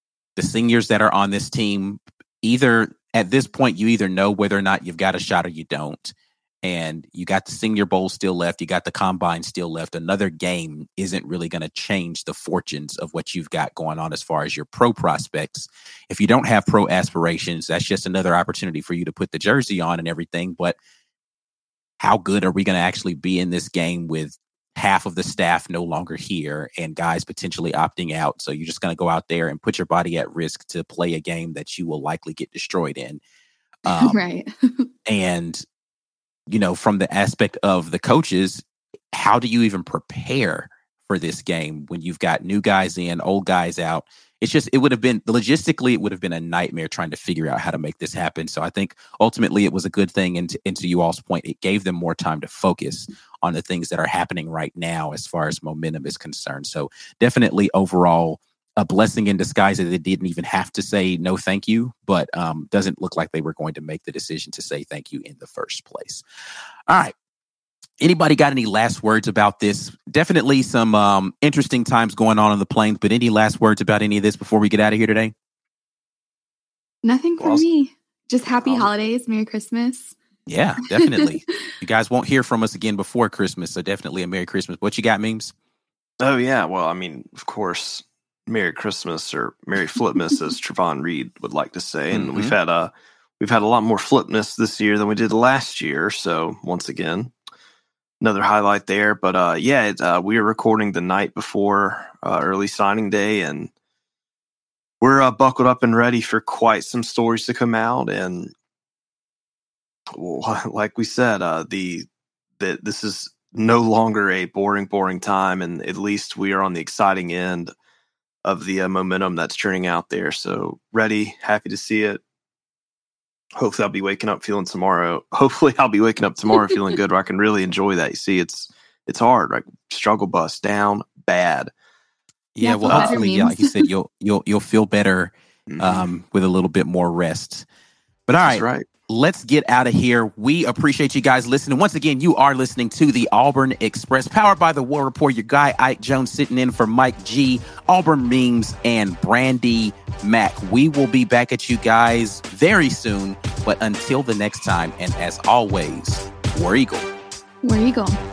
the seniors that are on this team, either at this point, you either know whether or not you've got a shot or you don't. And you got the senior bowl still left, you got the combine still left. Another game isn't really going to change the fortunes of what you've got going on as far as your pro prospects. If you don't have pro aspirations, that's just another opportunity for you to put the jersey on and everything. But how good are we going to actually be in this game with half of the staff no longer here and guys potentially opting out. So you're just going to go out there and put your body at risk to play a game that you will likely get destroyed in. Um, right. and, you know, from the aspect of the coaches, how do you even prepare for this game when you've got new guys in, old guys out? it's just it would have been logistically it would have been a nightmare trying to figure out how to make this happen. So I think ultimately it was a good thing. And into you all's point, it gave them more time to focus on the things that are happening right now as far as momentum is concerned. So definitely overall a blessing in disguise that they didn't even have to say no thank you, but um, doesn't look like they were going to make the decision to say thank you in the first place. All right anybody got any last words about this? Definitely some um, interesting times going on on the plains, but any last words about any of this before we get out of here today? Nothing for well, me. Just happy um, holidays, Merry Christmas. Yeah, definitely. you guys won't hear from us again before Christmas, so definitely a Merry Christmas. What you got, memes? Oh yeah, well, I mean, of course, Merry Christmas or Merry Flipmas, as Travon Reed would like to say, and mm-hmm. we've had a we've had a lot more flipness this year than we did last year. So once again, another highlight there. But uh, yeah, it, uh, we are recording the night before uh, early signing day, and we're uh, buckled up and ready for quite some stories to come out. And well, like we said, uh, the that this is no longer a boring, boring time, and at least we are on the exciting end of the uh, momentum that's churning out there. So ready, happy to see it hopefully I'll be waking up feeling tomorrow. Hopefully I'll be waking up tomorrow feeling good where I can really enjoy that. You see, it's it's hard, right? Struggle bus down bad. Yeah, yeah well hopefully, yeah, like you said, you'll you'll you'll feel better mm-hmm. um, with a little bit more rest. But all right, That's right let's get out of here. We appreciate you guys listening. Once again, you are listening to the Auburn Express, powered by the War Rapport. Your guy Ike Jones sitting in for Mike G, Auburn Memes, and Brandie Mac. We will be back at you guys very soon. But until the next time, and as always, War Eagle. War Eagle.